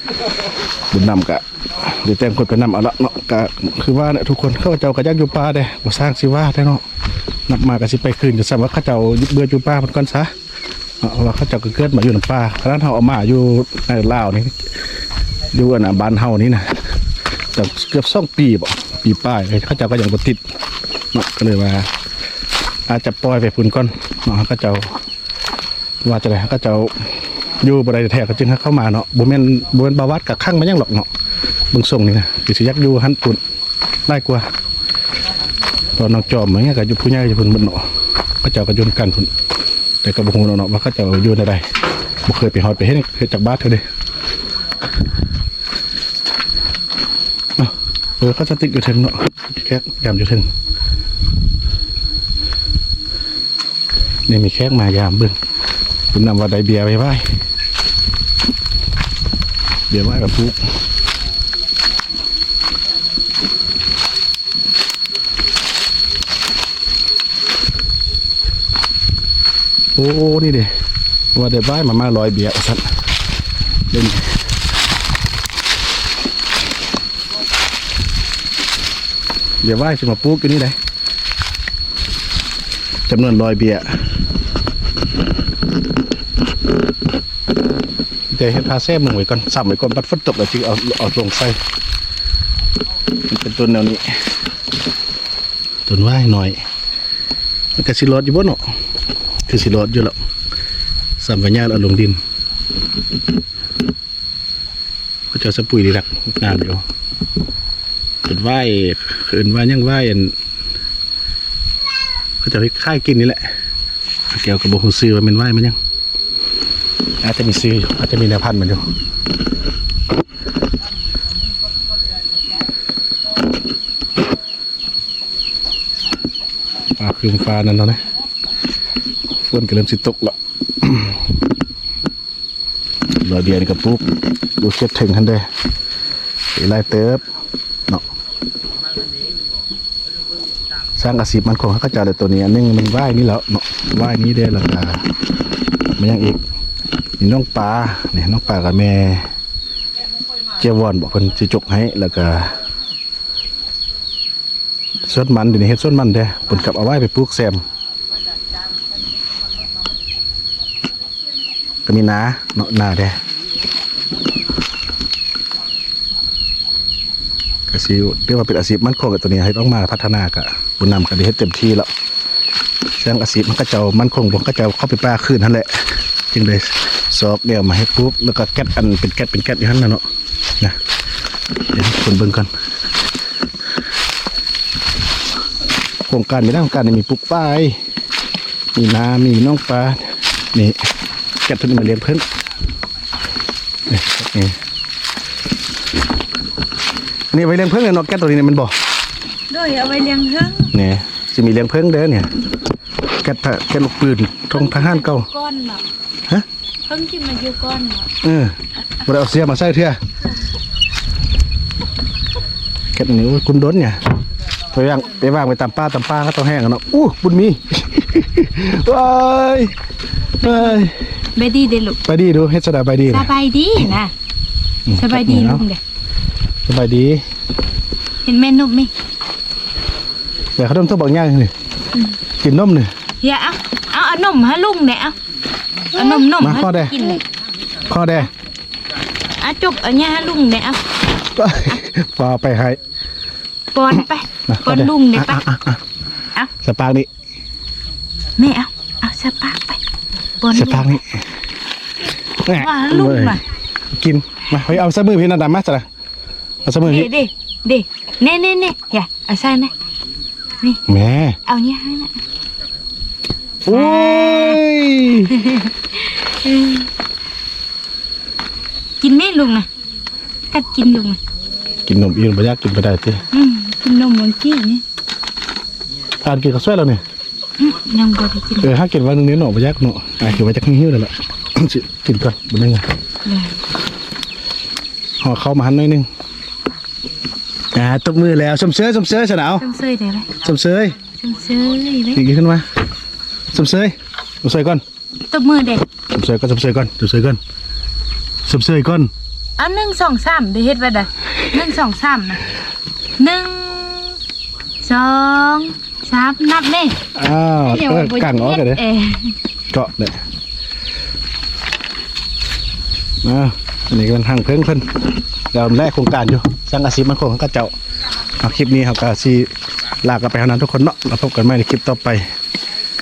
บุญนำกะเดี๋ยวแต่งคนไปนำเอาละเนาะกะคือว่าเนี่ยทุกคนเข้าเจ้าก็ยักอยู่ป้าเด้บ่สร้างสิว่าได้เนาะนับมาก็สิไปคืนจะซ้ำว่าเขาเจ้าเบื่ออยู่ป้ามันก่อนซะเนาะว่าเขาเจ้าก็เกิดมาอยู่ในป่าขนาดเฮาเอามาอยู่ในลาวนี่อยู่อันบ้านเฮานี่นะแต่เกือบ2ปีบ่ปีป้ายเลยเขาเจ้าก็ยังบ่ติดเนาะก็เลยว่าอาจจะปล่อยไปพุ่นก่อนเนาะเขาเจ้าว่าจะได้เขาเจ้า อยู่บ่ได้แท้ก็จึงเข้ามาเนาะบ่แม่นบ่แม่นบาวัดกับข้างมายังหรอกเนาะบิ่งส่งนี่นะคือสิอยากอยู่หันปุ่นได้กว่าตอนน้องจอมอย่างเงี้ยก็อยู่ผู้ใหญ่ยู่พุ่นบิดเนาะเขาเจ้าก็อยู่กันพุ่นแต่ก็บ่ฮู้เนาะว่าเขาเจ้าอยู่ในใดบ่เคยไปฮอดไปเฮ็ดเฮ็ดจากบ้านเท่าเด้เนาะเออเขาจะติดอยู่ถึงเนาะแค่ยามอยู่ถึงนี่มีแขกมายามเบิ่งคุณนำว่าไดเบียร์ไปไว้ เบียร์ไหวกับปุ๊กโอ้นี่เด้ว่าได้ไหว้มามาลอยเบียร์สัตว์เล่นเบียร์ไหว้สิมาปุ๊กอยู่นี่เลยจำนวนลอยเบียร์ เดี๋ยวให้พาแซ่มึงไว้ก่อนสับไว้ก่อนปัดฝนตกแล้วจึงเอาเอาลงใส่มันเป็นต้นแนวนี้ต้นว่ายหน่อย มันก็สิรอดอยู่บ่เนาะคือสิรอดอยู่แล้วสัมปัญญาเอาลงดินก็จะสะปุ๋ยดีรักงามอยู่เป็นไหวคืนว่ายังไหวอันเขาจะไปค่ายกินนี่แหละเกี่ยวกับบฮูซื้อว่าเป็นไหวมันยัง อาจจะมีซื้ออยู่อาจจะมีแนวพันธุ์มันอยู่ฟ้าคืมฟ้านั่นเนาะนะฝนก็เริ่มสิตกล้วรอเดียนกับปุ๊บดูเช็ดถึงทันเด้สีลายเติบเนาะสร้างอาชีมันคงเขาก็จะเลยตัวนี้อันนึงมันว่ายนี่แล้วเนาะว่ายนี้ได้แล้วก็มันยังอีก นี่น้องปลาเนี่ยน้องปลากับแม่เจวอนบอกเพิ่นสิจกให้แล้วก็สวนมันเดี๋ยวนี้เฮ็ดสวนมันเด้เพิ่นกลับเอาไว้ไปปลูกแซมก็มีนาเนาะนาเด้ก็สิเรียกว่าเป็นอาชีพมันคงกับตัวนี้ให้ต้องมาพัฒนากะบุญนำกันได้เฮ็ดเต็มที่แล้วเรื่องอาชีพมันก็จะเอามันคงบ่ก็จะเอาเข้าไปป้าคืนนั่นแหละ จึงได้ สอบเดี่ยวมาให้ปุ๊บแล้วก็แก๊สอันเป็นแก๊สเป็นแก๊สอยู่หั่นน่ะเนาะนะเดี๋ยวคนเบิ่งกันโครงการมีหน้าโครงการนี่มีปลูกป้ายมีนามีน้องปลานี่แกะตัวนี้มาเลี้ยงเพิ่นนี่นี่นี่ไว้เลี้ยงเพิ่งเลยเนาะแกะตัวนี้เนี่ยมันบอกด้วยเอาไว้เลี้ยงเฮิงเนี่ยสิมีเลี้ยงเพิ่งเด้อเนี่ยแกะทะแกะลูกปืนทงทหารเก่าก้อนเนาะฮะเพิ่งกินมาอยู่ก้อนเนาะเออบ่ได้เอาเสียมาใส่เถื่อแกะตัวนี้โอ้ยคุณดนเนี่ยไปวางไปวางไปตามป้าตามป้าก็ต้องแห้งกันเนาะอู้บุญมี ว้ายว้ายเบดี้เด้อลูกไปดีดูเฮ็ดสดาไปดีสนะบายดีนะสบายดีลุงเด้อสบายดีเห็นแม่นุ่มไหมเดี๋ยวเขาต้มตัวบางอย่างนี่กินนมนี่อย่าเอาเอาเอานมให้ลุงเด้อเอา เอานมนมมาให้พ่อแด กินเลยพ่อแดเอาจบเอาเนี่ยให้ลุงเด้อเอาพอไปให้ปอนไปนะปอนลุงเด้อไป อะอะอะเอา สปาร์กนี่แม่เอาเอาสปากไปปอนสลุง ปาร์กนี่แหม่ว่าลุงน่ะ กินมาไปเอาสมือพี่นันดำมาจ้ะเอาสมือเด้พี่เด้เด้เน่เน่เน่อย่าเอาใส่นะแหม่เอาเนี่ยให้นะ โอ้ยกินแม่ลุงนะกัดกินลุงนะกินนมอีกบ่อยากกินไปได้ติอืมกินนมเมื่อกี้นี่ทานกินข้าวสวยแล้วนี่อืมยังบ่ได้กินเออถ้ากินวันหนึงนี้หนอบ่อยากเนาะอะกินไว้จักหิ้วนั่นแหละ สิกินก่อนบ่นึงอะเลยห่อข้าวมาหันหน่อยหนึงอ่าตบมือแล้วสมเสยสมเสยสนาวต้องเซยได้ไหมสมเสยต้องเซยเลยอีกขึ้นมา สมเสยสมเสยก่อนตบมือเด็กสมเสยก่อนสมเสยก่อนสมเสยก่อนสมเสยก่อนเอาหนึ่งสองสามเดี๋ยวเฮ็ดไว้เด้อหนึ่งสองสามนะหนึ่งสองสามนับเด้อ้าวเออกังออกกันเด้เออเกาะเนี่ยอ่าอันนี้ก็เป็นทางเพิ่งเพิ่นเราแรกโครงการอยู่สร้างอาชีพมันคงก็เจ้าเอาคลิปนี้ครับก็สิลากันไปเท่านั้นทุกคนเนาะเราพบกันใหม่ในคลิปต่อไป